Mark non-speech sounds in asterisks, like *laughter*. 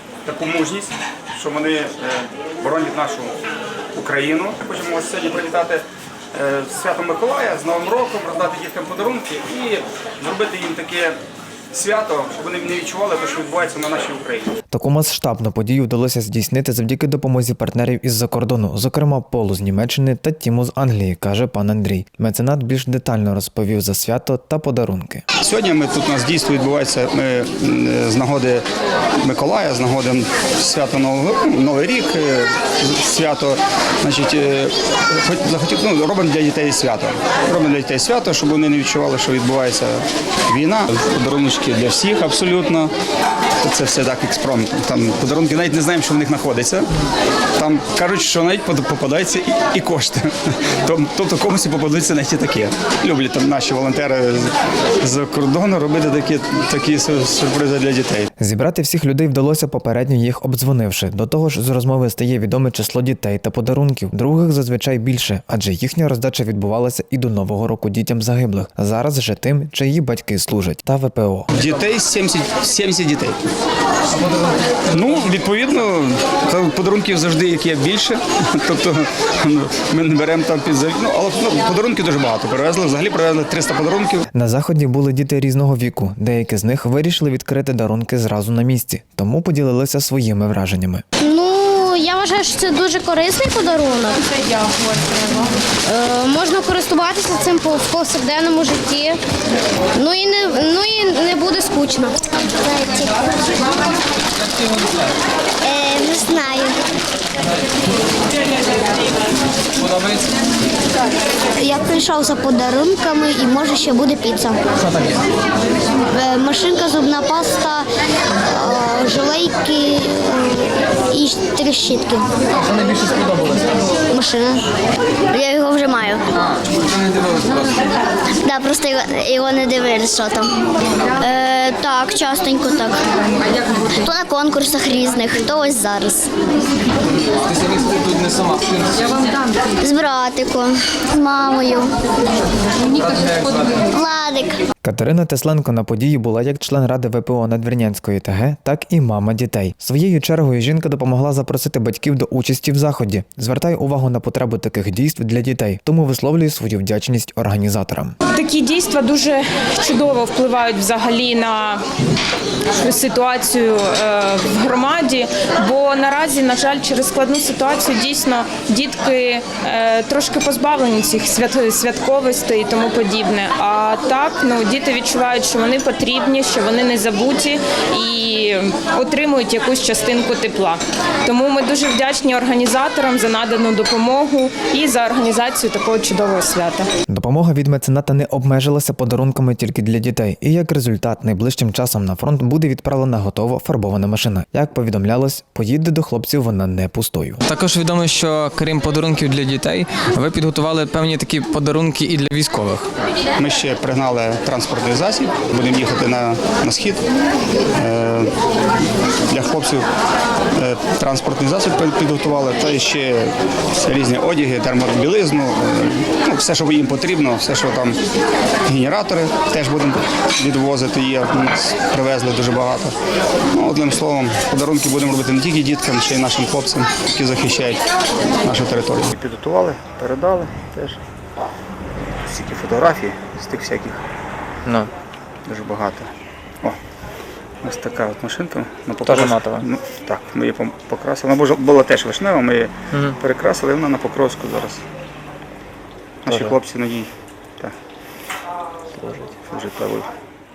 таку мужність, що вони е, боронять нашу Україну. Хочемо сьогодні привітати Святом Миколая, з Новим роком, роздати діткам подарунки і зробити їм таке свято, щоб вони не відчували те, що відбувається на нашій Україні. Таку масштабну подію вдалося здійснити завдяки допомозі партнерів із-за кордону, зокрема Полу з Німеччини та Тіму з Англії, каже пан Андрій. Меценат більш детально розповів за свято та подарунки. Сьогодні ми тут у нас дійство відбувається ми, з нагоди Миколая, з нагоди свята Нового Новий рік, е, свято, значить, е, хоч- захотів, ну, робимо для дітей свято. Робимо для дітей свято, щоб вони не відчували, що відбувається війна. Подарунки для всіх абсолютно. Це все так експромт. Там подарунки навіть не знаємо, що в них знаходиться. Там кажуть, що навіть поп- попадаються і, і кошти. *laughs* Тобто комусь попадуться навіть і такі. Люблять там наші волонтери з- з кордону робити такі, такі сюрпризи для дітей. Зібрати всіх людей вдалося попередньо їх обдзвонивши. До того ж, з розмови стає відоме число дітей та подарунків. Других зазвичай більше, адже їхня роздача відбувалася і до нового року дітям загиблих. Зараз же тим, чиї батьки служать, та ВПО. Дітей 70, 70 дітей. Ну, відповідно, подарунків завжди як є більше. *laughs* Тобто ну, ми не беремо там під завіт. ну, але ну, подарунків дуже багато. Привезли, взагалі привезли 300 подарунків. На заході були діти різного віку. Деякі з них вирішили відкрити дарунки зразу на місці, тому поділилися своїми враженнями. Я вважаю, що це дуже корисний подарунок. Е, можна користуватися цим по- в повсякденному житті. Ну і не, ну і не буде скучно. Е, не знаю. Я прийшов за подарунками і може ще буде піца. Що там щітки. Що найбільше сподобалося? Машина. Я його вже маю. Не дивилися просто? Да, просто його, його не дивилися, що там. Е, так, частенько так. То на конкурсах різних, то ось зараз. Ти тут не сама. Я вам дам. З братиком, з мамою. Владик. Катерина Тесленко на події була як член ради ВПО Надвірнянської ТГ, так і мама дітей. Своєю чергою жінка допомогла запросити батьків до участі в заході. Звертає увагу на потребу таких дійств для дітей, тому висловлює свою вдячність організаторам. Такі дійства дуже чудово впливають взагалі на ситуацію е, в громаді, бо наразі, на жаль, через складну ситуацію дійсно дітки е, трошки позбавлені цих свят- святковостей і тому подібне. А так, ну діти відчувають, що вони потрібні, що вони не забуті і отримують якусь частинку тепла. Тому ми дуже вдячні організаторам за надану допомогу і за організацію такого чудового свята. Допомога від мецената не обмежилася подарунками тільки для дітей, і як результат, найближчим часом на фронт буде відправлена готова фарбована машина. Як повідомлялось, поїде до хлопців вона не пустою. Також відомо, що крім подарунків для дітей, ви підготували певні такі подарунки і для військових. Ми ще пригнали транспортний засіб, будемо їхати на, на схід. Е, хлопців е, транспортний засіб підготували, та ще різні одяги, термобілизну, е, ну, все, що їм потрібно, все, що там генератори теж будемо відвозити. Є нас привезли дуже багато. Ну, одним словом, подарунки будемо робити не тільки діткам, ще й нашим хлопцям, які захищають нашу територію. Підготували, передали теж. Стільки фотографій з тих всяких Ну. дуже багато. О, Ось така от машинка. Ми Тоже матова? Ну, Так, ми її покрасили. Вона була теж вишнева, ми її угу. перекрасили, вона на покроску зараз. Наші Тоже. хлопці на їй служать.